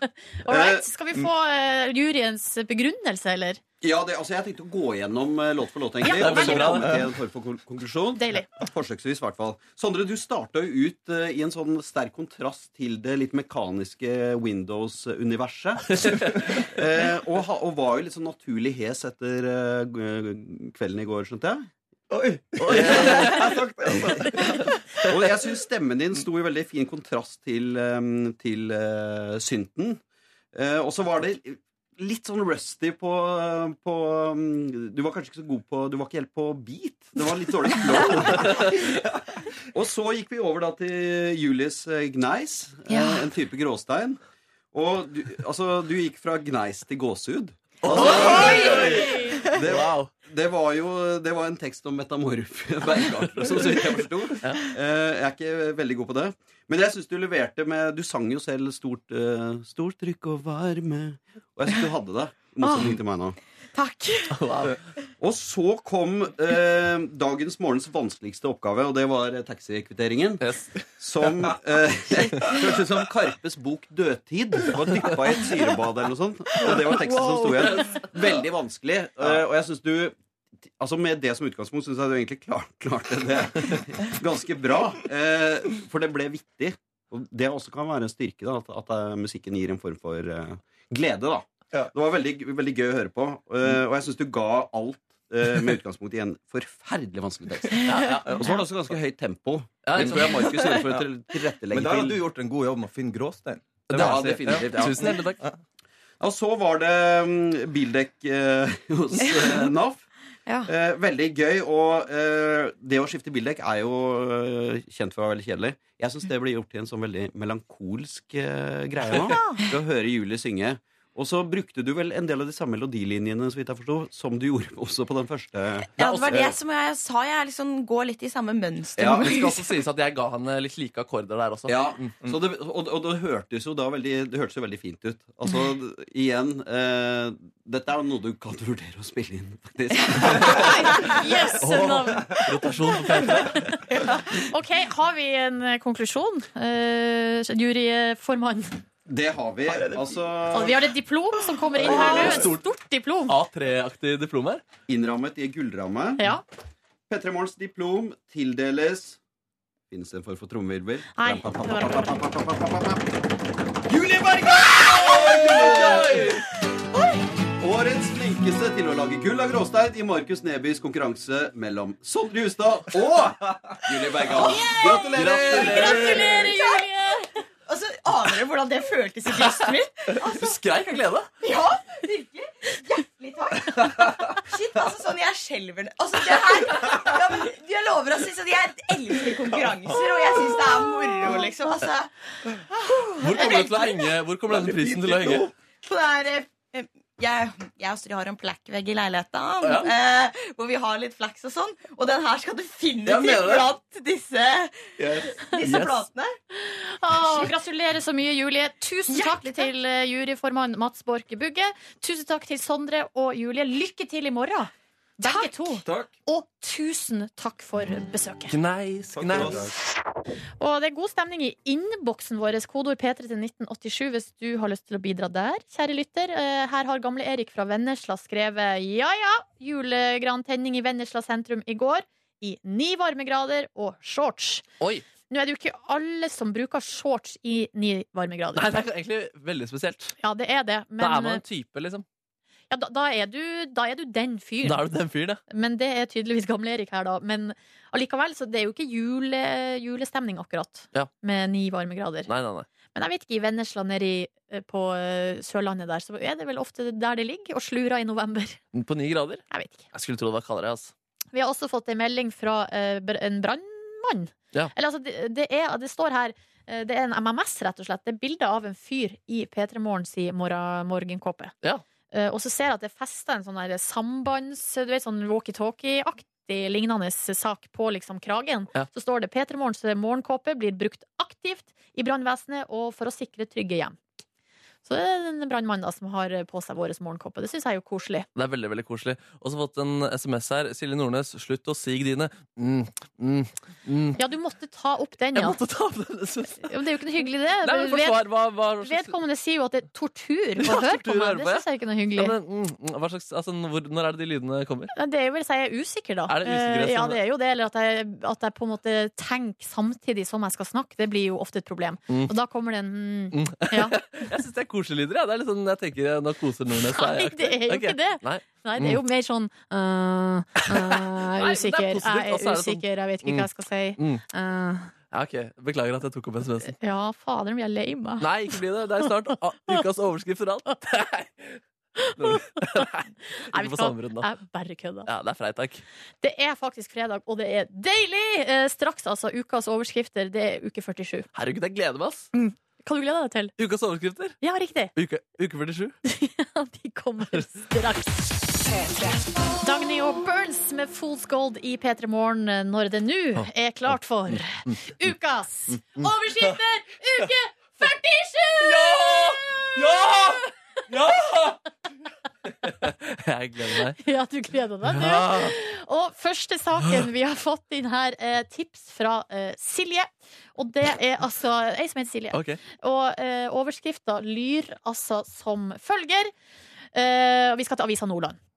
All right. Skal vi få eh, juryens begrunnelse, eller? ja det, altså, jeg tenkte å gå gjennom eh, låt for låt, egentlig. Ja, og så veldig bra. komme til en form for kon- konklusjon. Deilig. Forsøksvis, i hvert fall. Sondre, du starta jo ut eh, i en sånn sterk kontrast til det litt mekaniske Windows-universet. Eh, og, ha- og var jo litt sånn naturlig hes etter eh, g- kvelden i går, skjønte jeg. Oi. Oi. Jeg har sagt det, altså. Og jeg syns stemmen din sto i veldig fin kontrast til, eh, til eh, synten. Eh, og så var det litt sånn rusty på, på mm, Du var kanskje ikke så god på Du var ikke helt på beat. Det var litt dårlig flow. og så gikk vi over da til Julies eh, gneis, eh, Ja. en type gråstein. Og du, altså, du gikk fra gneis til gåsehud. Det, Wow. det var jo det var en tekst om metamorfe bergarter, som så vidt jeg forsto. Eh, Jeg er ikke veldig god på det. Men jeg syns du leverte med Du sang jo selv stort, eh, stort trykk og varme. Og jeg syns du hadde det. i Motsetning til meg nå. Eh, Takk. Og så kom eh, dagens morgens vanskeligste oppgave, og det var eh, taxikvitteringen. Yes. Som eh, hørtes ut som Karpes bok 'Dødtid'. Det var dyppa i et syrebad eller noe sånt. Og det var teksten som sto igjen. Veldig vanskelig. eh, og jeg syns du Altså Med det som utgangspunkt syns jeg du egentlig klar, klarte det ganske bra. eh, for det ble vittig. Og det også kan være en styrke, da, at, at eh, musikken gir en form for eh, glede. da Ja. Det var veldig, veldig gøy å høre på, eh, og jeg syns du ga alt eh, med utgangspunkt i en forferdelig vanskelig tekst. Eh, Og så var det også ganske høyt tempo. Ja, sånn. Det tror jeg Markus gjorde for å til- tilrettelegge Men der har du til. gjort en god jobb med å finne gråstein. Det Ja, må jeg si. definitivt. Ja. Tusen hjertelig takk. Og så var det mm, bildekk eh, hos eh, NAF. Ja. Eh, veldig gøy, og eh, det å skifte bildekk er jo eh, kjent for å være veldig kjedelig. Jeg syns det blir gjort til en sånn veldig melankolsk eh, greie nå. Ved å høre Julie synge. Og så brukte du vel en del av de samme melodilinjene så vidt jeg forstod, som du gjorde også på den første. Ja, det var det som jeg sa. Jeg liksom går litt i samme mønster. Ja, Det skal også sies at jeg ga han eh, litt like akkorder der også. Mm. Ja, så det, og, og det hørtes jo da veldig, det hørtes jo veldig fint ut. Altså, d- igjen eh, Dette er jo noe du kan vurdere å spille inn, faktisk. Yes, Åh. navn. Rotasjon på P3. OK, har vi en eh, konklusjon? Uh, Juryformann. Det har vi. Altså Altså, vi har et diplom som kommer inn her nå. Et stort diplom. Ah. A3-aktig diplom her. innrammet i en gullramme. Ja. P3 Morgens diplom tildeles Finnes det en form for trommevirvel? Nei. Julie Berge! Årets flinkeste til å lage gull av gråstein i Markus Nebys konkurranse mellom Sondre Justad og Julie Bergan. Gratulerer! Gratulerer, Julie! Og så aner du hvordan det føltes i brystet mitt. Du skreik av glede. Ja, virkelig. Hjertelig takk. Shit, altså sånn Jeg skjelver det Altså, det her ja, men Jeg lover, altså. liksom, Jeg elsker konkurranser, og jeg syns det er moro, liksom. Altså, Hvor kommer, det til å henge, hvor kommer denne prisen til å henge? på det her eh, eh, jeg, jeg og Astrid har en plakkvegg i leiligheten Ja. eh, hvor vi har litt flaks og sånn. Og den her skal Ja, definitivt mener du det? blant disse, disse Yes. platene. Å, gratulerer så mye, Julie. Tusen takk til eh, juryformann Mats Borch Bugge. Tusen takk til Sondre og Julie. Lykke til i morgen, begge to. Og tusen takk for besøket. Gneis, gneis. Og det er god stemning i innboksen vår. Kodeord P3 til 1987 hvis du har lyst til å bidra der, kjære lytter. Eh, Her har gamle Erik fra Vennesla skrevet ja ja, julegrantenning i Vennesla sentrum i går. I ni varmegrader og shorts. Nå er det jo ikke alle som bruker shorts i ni varmegrader. Nei, det er egentlig veldig spesielt. Ja, det er det. Men, eh, Da er eh, man en type, liksom. ja, da, da, er du, da er du den fyren. Da er du den fyren, ja. Men det er tydeligvis gamle Erik her, da. Men allikevel, så det er jo ikke jule, julestemning akkurat. ja. Med ni varmegrader. Nei, nei, nei. Men jeg vet ikke, i Vennesla nede i, eh, på eh, Sørlandet der, så er det vel ofte der det ligger, og slura i november. På ni grader? Jeg vet ikke. Jeg skulle tro det var kaldere, altså. Vi har også fått en melding fra eh, br- en brannmann. Ja. Eller altså, det, det, er, det står her eh, Det er en MMS, rett og slett. Det er bilde av en fyr i P3 Morgens morgenkåpe. Ja. Eh, og så ser jeg at det er festa en sånn der sambands... Du vet, sånn walkietalkie-aktig lignende sak på liksom kragen. Ja. Så står det P3 Morgens morgenkåpe blir brukt aktivt i brannvesenet og for å sikre trygge hjem. Så det er en brannmann da som har på seg vår morgenkåpe. Det syns jeg er jo koselig. Det er veldig veldig koselig. Og så har jeg fått en SMS her. Silje Nordnes, slutt å sige dine. Mm, mm, mm. Ja, du måtte ta opp den, ja. Jeg måtte ta opp den. jeg Ja, men det er jo ikke noe hyggelig, det. Nei, men Ved- forsvar, hva, hva, hva slags Vedkommende sier jo at det er tortur å Ja, høre på tortur å høre meg. på, Det ja. syns jeg ikke er noe ja, hyggelig. men, mm, mm, hva slags, altså, hvor, Når er det de lydene kommer? Nei, Det er jo vel så jeg er usikker, da. Er det altså? usikkerhet Eh, ja, som- det er jo det. Eller at jeg, at jeg på en måte tenker samtidig som jeg skal snakke. Det blir jo ofte et problem. Mm. Og da kommer det en mm. Mm. Ja. jeg syns det er koselige lyder. Ja. Det er litt sånn, jeg tenker, eh, Nå koser Nordnes seg. Nei, det er jo Ok. ikke det. Nei. Nei, det er jo Mm. mer sånn øh, øh, Nei, det er Usikker. positivt, Jeg og så er det er sånn- usikker, jeg vet ikke hva jeg skal si. Mm. Øh, Ja, ok, Beklager at jeg tok opp SMS-en. ja, fader, nå blir jeg lei meg. Nei, ikke bli det. Det er snart ah, ukas overskrift for alt. Nei. Nei, Nei. vet Ikke du på hva? samrundt nå. Jeg bare kødder. Ja, det er freitag. Det er faktisk fredag, og det er deilig! Eh, straks, altså. Ukas overskrifter, det er uke 47. Herregud, jeg gleder meg, ass. Kan du glede deg til? Ukas overskrifter. Ja, riktig. Uke, uke 47. De kommer straks. Dagny og Burns med Fools Gold i P3 Morgen eh, når det nå er klart for mm. ukas overskrifter uke 47! Ja! Ja! Jeg gleder meg. Ja, du gleder deg, du. Ja. Og første saken vi har fått inn her, er tips fra eh, Silje. Og det er altså ei som heter Silje. Ok. Og eh, overskrifta lyr altså som følger. Eh, og vi skal til Avisa Nordland.